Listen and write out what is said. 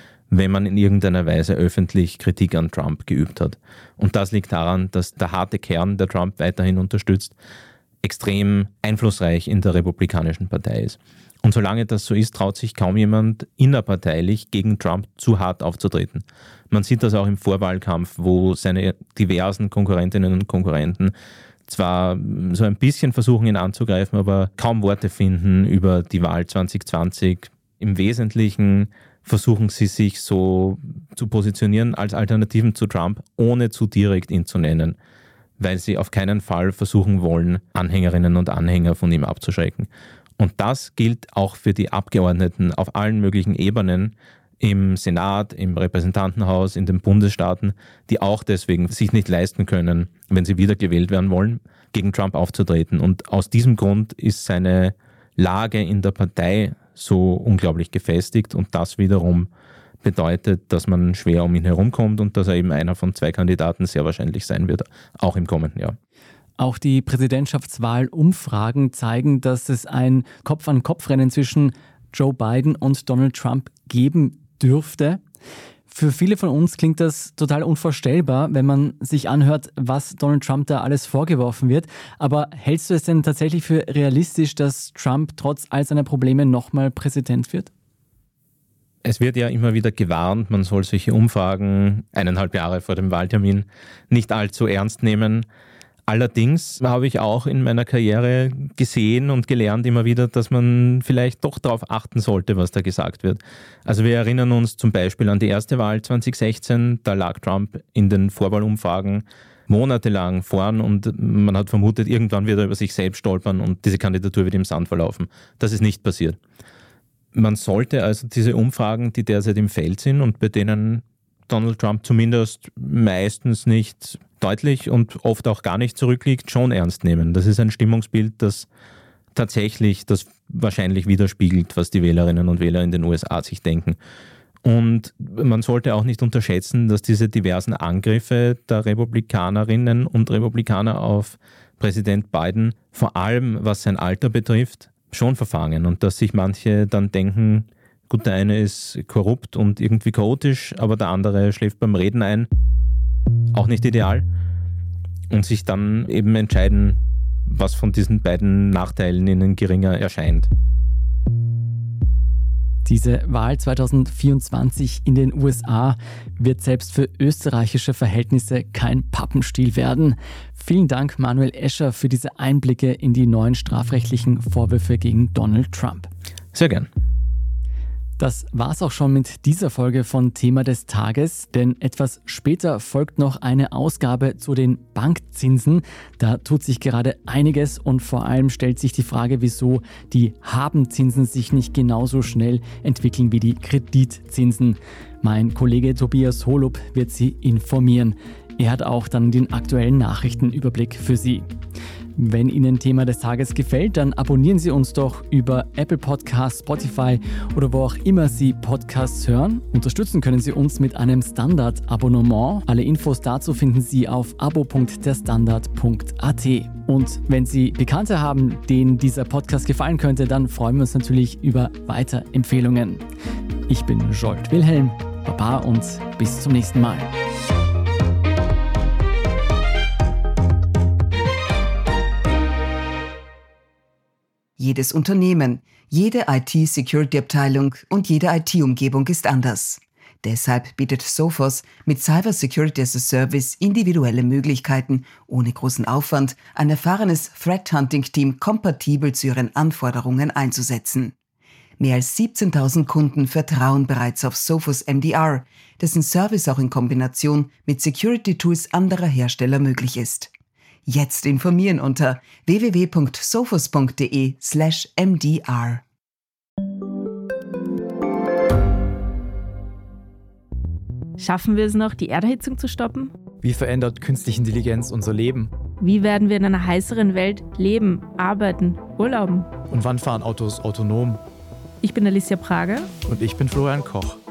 wenn man in irgendeiner Weise öffentlich Kritik an Trump geübt hat. Und das liegt daran, dass der harte Kern, der Trump weiterhin unterstützt, extrem einflussreich in der Republikanischen Partei ist. Und solange das so ist, traut sich kaum jemand innerparteilich gegen Trump zu hart aufzutreten. Man sieht das auch im Vorwahlkampf, wo seine diversen Konkurrentinnen und Konkurrenten zwar so ein bisschen versuchen, ihn anzugreifen, aber kaum Worte finden über die Wahl 2020. Im Wesentlichen versuchen sie sich so zu positionieren als Alternativen zu Trump, ohne zu direkt ihn zu nennen, weil sie auf keinen Fall versuchen wollen, Anhängerinnen und Anhänger von ihm abzuschrecken. Und das gilt auch für die Abgeordneten auf allen möglichen Ebenen im Senat, im Repräsentantenhaus, in den Bundesstaaten, die auch deswegen sich nicht leisten können, wenn sie wiedergewählt werden wollen, gegen Trump aufzutreten. Und aus diesem Grund ist seine Lage in der Partei so unglaublich gefestigt und das wiederum bedeutet, dass man schwer um ihn herumkommt und dass er eben einer von zwei Kandidaten sehr wahrscheinlich sein wird, auch im kommenden Jahr. Auch die Präsidentschaftswahlumfragen zeigen, dass es ein Kopf-an-Kopf-Rennen zwischen Joe Biden und Donald Trump geben dürfte. Für viele von uns klingt das total unvorstellbar, wenn man sich anhört, was Donald Trump da alles vorgeworfen wird. Aber hältst du es denn tatsächlich für realistisch, dass Trump trotz all seiner Probleme nochmal Präsident wird? Es wird ja immer wieder gewarnt, man soll solche Umfragen eineinhalb Jahre vor dem Wahltermin nicht allzu ernst nehmen. Allerdings habe ich auch in meiner Karriere gesehen und gelernt immer wieder, dass man vielleicht doch darauf achten sollte, was da gesagt wird. Also wir erinnern uns zum Beispiel an die erste Wahl 2016, da lag Trump in den Vorwahlumfragen monatelang vorn und man hat vermutet, irgendwann wird er über sich selbst stolpern und diese Kandidatur wird im Sand verlaufen. Das ist nicht passiert. Man sollte also diese Umfragen, die derzeit im Feld sind und bei denen Donald Trump zumindest meistens nicht deutlich und oft auch gar nicht zurückliegt, schon ernst nehmen. Das ist ein Stimmungsbild, das tatsächlich das wahrscheinlich widerspiegelt, was die Wählerinnen und Wähler in den USA sich denken. Und man sollte auch nicht unterschätzen, dass diese diversen Angriffe der Republikanerinnen und Republikaner auf Präsident Biden, vor allem was sein Alter betrifft, schon verfangen und dass sich manche dann denken, gut, der eine ist korrupt und irgendwie chaotisch, aber der andere schläft beim Reden ein auch nicht ideal. Und sich dann eben entscheiden, was von diesen beiden Nachteilen ihnen geringer erscheint. Diese Wahl 2024 in den USA wird selbst für österreichische Verhältnisse kein Pappenstiel werden. Vielen Dank, Manuel Escher, für diese Einblicke in die neuen strafrechtlichen Vorwürfe gegen Donald Trump. Sehr gern. Das war's auch schon mit dieser Folge von Thema des Tages, denn etwas später folgt noch eine Ausgabe zu den Bankzinsen. Da tut sich gerade einiges und vor allem stellt sich die Frage, wieso die Habenzinsen sich nicht genauso schnell entwickeln wie die Kreditzinsen. Mein Kollege Tobias Holub wird Sie informieren. Er hat auch dann den aktuellen Nachrichtenüberblick für Sie. Wenn Ihnen Thema des Tages gefällt, dann abonnieren Sie uns doch über Apple Podcasts, Spotify oder wo auch immer Sie Podcasts hören. Unterstützen können Sie uns mit einem Standard-Abonnement. Alle Infos dazu finden Sie auf abo.derstandard.at. Und wenn Sie Bekannte haben, denen dieser Podcast gefallen könnte, dann freuen wir uns natürlich über Weiterempfehlungen. Ich bin Jolt Wilhelm, Baba und bis zum nächsten Mal. Jedes Unternehmen, jede IT-Security-Abteilung und jede IT-Umgebung ist anders. Deshalb bietet Sophos mit Cyber Security as a Service individuelle Möglichkeiten, ohne großen Aufwand ein erfahrenes Threat Hunting Team kompatibel zu ihren Anforderungen einzusetzen. Mehr als 17.000 Kunden vertrauen bereits auf Sophos MDR, dessen Service auch in Kombination mit Security Tools anderer Hersteller möglich ist. Jetzt informieren unter www.sophos.de/mdr. Schaffen wir es noch, die Erderhitzung zu stoppen? Wie verändert künstliche Intelligenz unser Leben? Wie werden wir in einer heißeren Welt leben, arbeiten, urlauben? Und wann fahren Autos autonom? Ich bin Alicia Prager. Und ich bin Florian Koch.